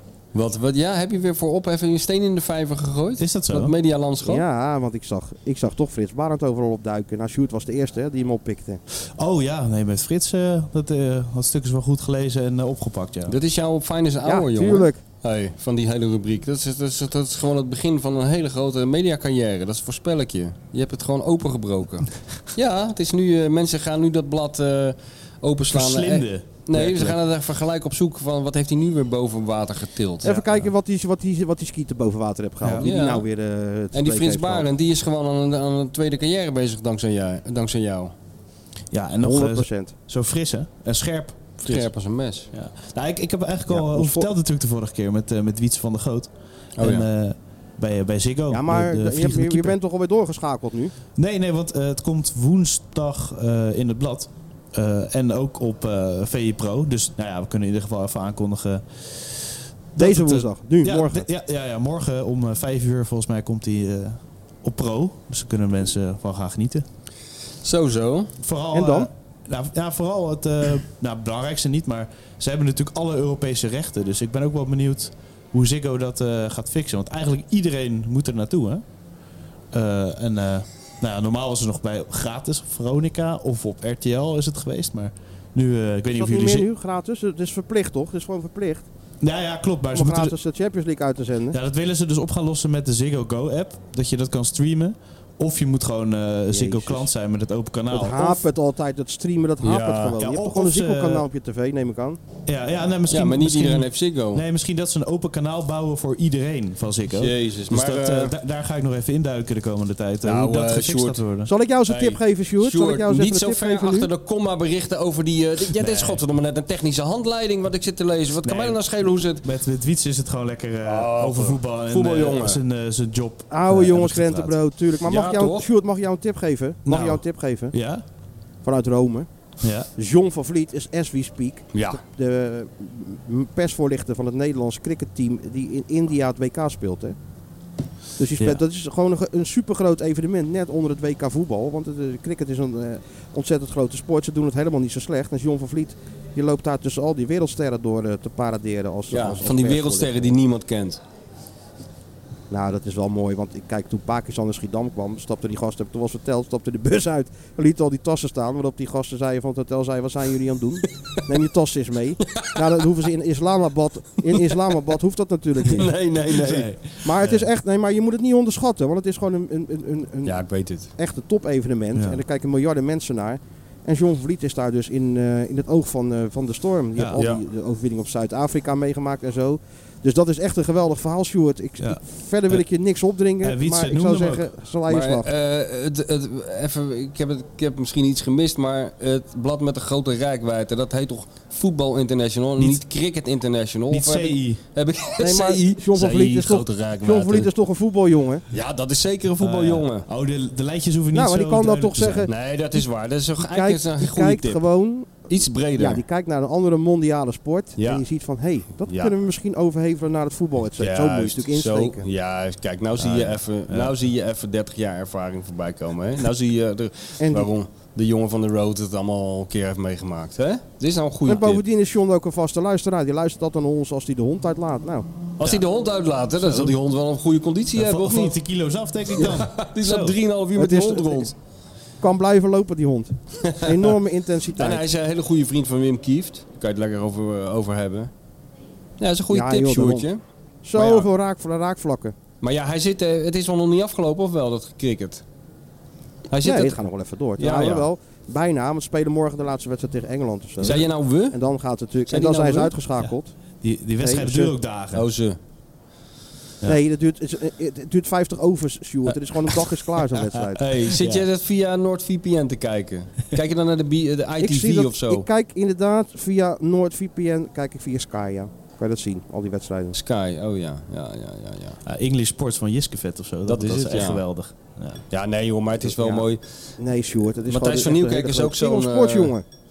Wat, wat, ja, heb je weer voor opheffing een steen in de vijver gegooid? Is dat zo? Dat medialandschap? Ja, want ik zag, ik zag toch Frits Barend overal opduiken. Nou, Sjoerd was de eerste hè, die hem oppikte. Oh ja, nee, met Frits eh dat, eh dat stuk is wel goed gelezen en eh, opgepakt, ja. Dus Dat is jouw finest hour, Ja, jongen. tuurlijk. Hey, van die hele rubriek. Dat is, dat, is, dat is gewoon het begin van een hele grote mediacarrière. Dat is voorspel ik je. Je hebt het gewoon opengebroken. ja, het is nu, eh, mensen gaan nu dat blad eh, openslaan. Verslinden. Eh, nee, ze gaan er even gelijk op zoek van wat heeft hij nu weer boven water getild. Even kijken wat die, wat, die, wat die skieten boven water heeft gehaald. Ja. Wie die Ja. nou weer eh, te En spreken die Frits heeft gehad. Barend, die is gewoon aan een, aan een tweede carrière bezig dankzij jou. Dankzij jou. Ja, en nog eh, 100%. zo fris hè? En scherp. Fris. Scherp als een mes. Ja. Nou, ik, ik heb eigenlijk al Ja, eh, ons verteld natuurlijk de vorige keer met, eh met Wietse van der Goot. Oh, en, ja. eh, bij, bij Ziggo. Ja, maar Oh, de- de je- vliegende je, je keeper. bent toch alweer doorgeschakeld nu? Nee, nee, want eh, het komt woensdag eh, in het blad. Eh, en ook op eh VI Pro. Dus nou ja, we kunnen in ieder geval even aankondigen. dat Deze het, eh, woensdag, nu, ja, morgen. d- Ja, ja, ja, morgen om eh, vijf uur volgens mij komt die eh, op Pro. Dus daar kunnen mensen van gaan genieten. Zo, zo. Vooral, En dan? eh, nou, ja, vooral het eh, nou, het belangrijkste niet, maar ze hebben natuurlijk alle Europese rechten. Dus ik ben ook wel benieuwd hoe Ziggo dat eh, gaat fixen. Want eigenlijk iedereen moet er naartoe. Hè? Eh, en eh, nou, ja, normaal was het nog bij gratis op Veronica of op RTL is het geweest. Maar nu, eh, ik weet Is niet dat of niet jullie... meer Zi- nu, gratis? Het is verplicht toch? Het is gewoon verplicht Ja, ja, klopt. Maar ze om moeten, gratis de Champions League uit te zenden. ja, dat willen ze dus op gaan lossen met de Ziggo Go-app. Dat je dat kan streamen. Of je moet gewoon eh, Ziggo Jezus. klant zijn met het open kanaal. dat Of- hapert altijd, dat streamen, dat hapert gewoon. Ja, je hebt of- toch gewoon een of eh, ze- ziekelkanaal op je tv, neem ik aan. ja, ja, nee, misschien, ja, maar niet misschien- iedereen heeft Ziggo. Nee, misschien dat ze een open kanaal bouwen voor iedereen van Ziggo. Jezus, Dus maar... dat, eh, eh, da- daar ga ik nog even induiken de komende tijd. eh, Nou, hoe dat eh, gefixt Sjoerd. gaat worden. Zal ik jou eens een Nee. tip geven, Sjoerd? Zal ik jou eens niet even zo een tip ver geven nu? achter de komma berichten over die... eh, dit- ja, dit is godverdomme net een technische handleiding wat ik zit te lezen. Wat kan mij Nee. dan nou schelen hoe ze het... Met, met Wiets is het gewoon lekker eh, Oh, over voetbal en voetbaljongen. eh, zijn, eh, zijn job. Oude eh, jongens, hebben gepraat. krentenbrood, tuurlijk. Maar mag Ja, ik jou, toch? Sjoerd, mag ik jou een tip geven? Mag Nou. ik jou een tip geven? Ja? Vanuit Rome. Ja. John van Vliet is as we speak. Ja. De eh, m- persvoorlichter van het Nederlands cricketteam die in India het WK speelt. Hè? Dus die speelt, Ja. dat is gewoon een, ge- een supergroot evenement, net onder het WK voetbal. Want het, eh, cricket is een eh, ontzettend grote sport. Ze doen het helemaal niet zo slecht. En John van Vliet, je loopt daar tussen al die wereldsterren door eh, te paraderen. Als, als- Ja, als van die persvoorlichter. wereldsterren die niemand kent. Nou, dat is wel mooi, want ik kijk, toen Pakistan in Schiedam kwam, stapte die gasten, heb ik toen was verteld, stapte de bus uit, liet al die tassen staan, waarop die gasten zeiden van het hotel, zeiden, wat zijn jullie aan het doen? Neem je tassen eens mee. Nou, dat hoeven ze in Islamabad, in Islamabad hoeft dat natuurlijk niet. Nee, nee, nee. Maar het is echt, nee, maar je moet het niet onderschatten, want het is gewoon een, een, een- een, een Ja, ik weet het. echte topevenement en er kijken miljarden mensen naar. En John Vliet is daar dus in, eh, in het oog van, eh, van de storm. Die heeft Ja. al Ja. die de overwinning op Zuid-Afrika meegemaakt en zo. Dus dat is echt een geweldig verhaal, Stuart. Ik, Ja. ik- verder wil ik je niks opdringen. Eh, Wietse maar ik noemde zou hem ook. zeggen, sla je Maar, slag. eh, het, het- even, ik, heb het, ik heb misschien iets gemist, maar het blad met de grote rijkwijde, dat heet toch Voetbal International, niet, Niet- Cricket International? Niet Ah, Of heb ik- CI. Heb ik, nee, maar CI? John van CI, Vliet is toch, grote John van rijkwijde. Vliet is toch een voetbaljongen? Ja, dat is zeker een voetbaljongen. Ah, ja. Oh, de, de lijntjes hoeven niet Nou, maar zo die kan dat toch duidelijk zeggen. te zijn. Nee, dat is waar. Dat is toch Kijk, eigenlijk die een goede kijkt tip. gewoon, Iets breder. ja, die kijkt naar een andere mondiale sport. Ja. En je ziet van, hé, dat Ja. kunnen we misschien overhevelen naar het voetbal. Zo moet je het Juist, natuurlijk insteken. Zo, ja, kijk, nou zie, je even, nou zie je even 30 jaar ervaring voorbij komen. Hè? Nou zie je de- die- waarom de jongen van de road het allemaal een keer heeft meegemaakt. Hè? Dit is nou een goede En tip. bovendien is John ook een vaste luisteraar. Die luistert altijd naar ons als hij de hond uitlaat. Nou, Als hij de hond uitlaat, hè, dan zal die hond wel een goede conditie Ja, hebben, van, of van niet? de kilo's af, denk ik dan. Die Zo. zat 3,5 uur met Het die is- hond rond. kan blijven lopen die hond. Enorme En hij intensiteit. is een hele goede vriend van Wim Kieft. Daar kan je het lekker over, eh, over hebben. Ja, dat is een goede Ja, tip, joh, daarom. Sjoerdje. Zoveel raak, raakvlakken. Maar ja, hij zit, eh, het is wel nog niet afgelopen, of wel, dat cricket? Hij zit Nee, het- het gaat nog wel even door. Ja, Ja, ja. wel. Bijna, want ze spelen morgen de laatste wedstrijd tegen Engeland of zo. Zei je nou we? En dan gaat het natuurlijk. Zijn en dan zijn ze die nou leuk? uitgeschakeld. Die, die wedstrijden ze- duren ook dagen. Oh, ze. Nee, dat duurt, het, is- het duurt 50 overs, Stuart. Het is gewoon een dag is klaar zo'n wedstrijd. Hey, zit jij dat via NordVPN te kijken? Kijk je dan naar de, bi- de Ik zie ITV dat- of zo? Ik kijk inderdaad via NordVPN, kijk ik via Sky, ja. Kan je dat zien, al die wedstrijden. Sky, oh ja. Ja, ja, ja, ja. Ah, English Sports van Jiskevet of zo. Dat, is dat het, echt ja. geweldig. Ja. ja, nee joh, maar het is wel Ja. mooi. Nee, Stuart, het is Matthijs gewoon van echt een Nieuwkerk hele is grote- King of ook zo'n, Sports, eh, jongen.